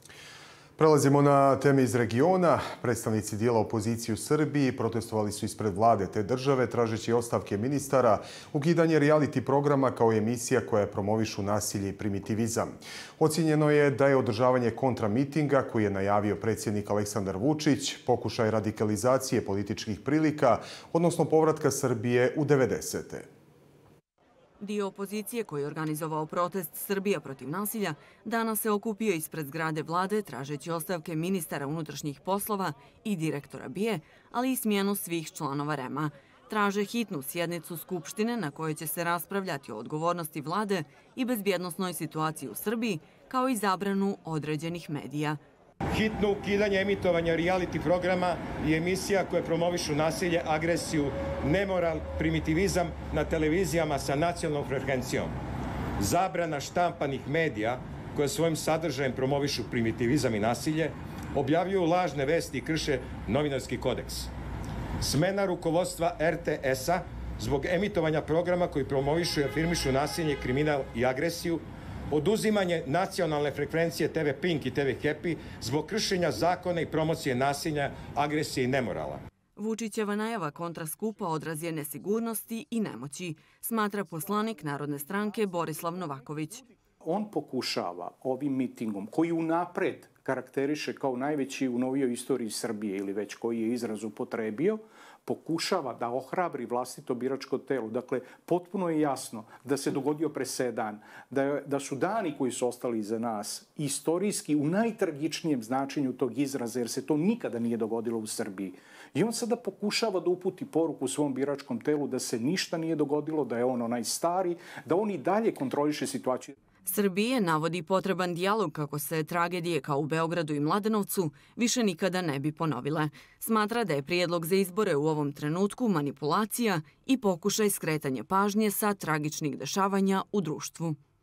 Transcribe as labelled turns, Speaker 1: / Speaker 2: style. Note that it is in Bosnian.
Speaker 1: Prelazimo na teme iz regiona. Predstavnici dijela opozicije u Srbiji protestovali su ispred vlade te države tražeći ostavke ministara, ukidanje reality programa kao emisija koja promovišu nasilje i primitivizam. Ocijenjeno je da je održavanje kontramitinga koji je najavio predsjednik Aleksandar Vučić, pokušaj radikalizacije političkih prilika, odnosno povratka Srbije u 90.
Speaker 2: Dio opozicije koji je organizovao protest Srbija protiv nasilja danas se okupio ispred zgrade vlade tražeći ostavke ministara unutrašnjih poslova i direktora BIE, ali i smjenu svih članova REMA. Traže hitnu sjednicu Skupštine na kojoj će se raspravljati o odgovornosti vlade i bezbjednostnoj situaciji u Srbiji, kao i zabranu određenih medija
Speaker 3: hitno ukidanje emitovanja reality programa i emisija koje promovišu nasilje, agresiju, nemoral, primitivizam na televizijama sa nacionalnom frekvencijom. Zabrana štampanih medija koje svojim sadržajem promovišu primitivizam i nasilje, objavljuju lažne vesti i krše novinarski kodeks. Smena rukovodstva RTS-a zbog emitovanja programa koji promovišu i afirmišu nasilje, kriminal i agresiju, oduzimanje nacionalne frekvencije TV Pink i TV Happy zbog kršenja zakona i promocije nasilja, agresije i nemorala.
Speaker 2: Vučićeva najava kontra skupa odraz je nesigurnosti i nemoći, smatra poslanik Narodne stranke Borislav Novaković.
Speaker 4: On pokušava ovim mitingom, koji unapred karakteriše kao najveći u novijoj istoriji Srbije ili već koji je izraz upotrebio, pokušava da ohrabri vlastito biračko telo. Dakle, potpuno je jasno da se dogodio presedan, da, je, da su dani koji su ostali iza nas istorijski u najtragičnijem značenju tog izraza, jer se to nikada nije dogodilo u Srbiji. I on sada pokušava da uputi poruku svom biračkom telu da se ništa nije dogodilo, da je on onaj stari, da on i dalje kontroliše situaciju.
Speaker 2: Srbije navodi potreban dijalog kako se tragedije kao u Beogradu i Mladenovcu više nikada ne bi ponovile. Smatra da je prijedlog za izbore u ovom trenutku manipulacija i pokušaj skretanja pažnje sa tragičnih dešavanja u društvu.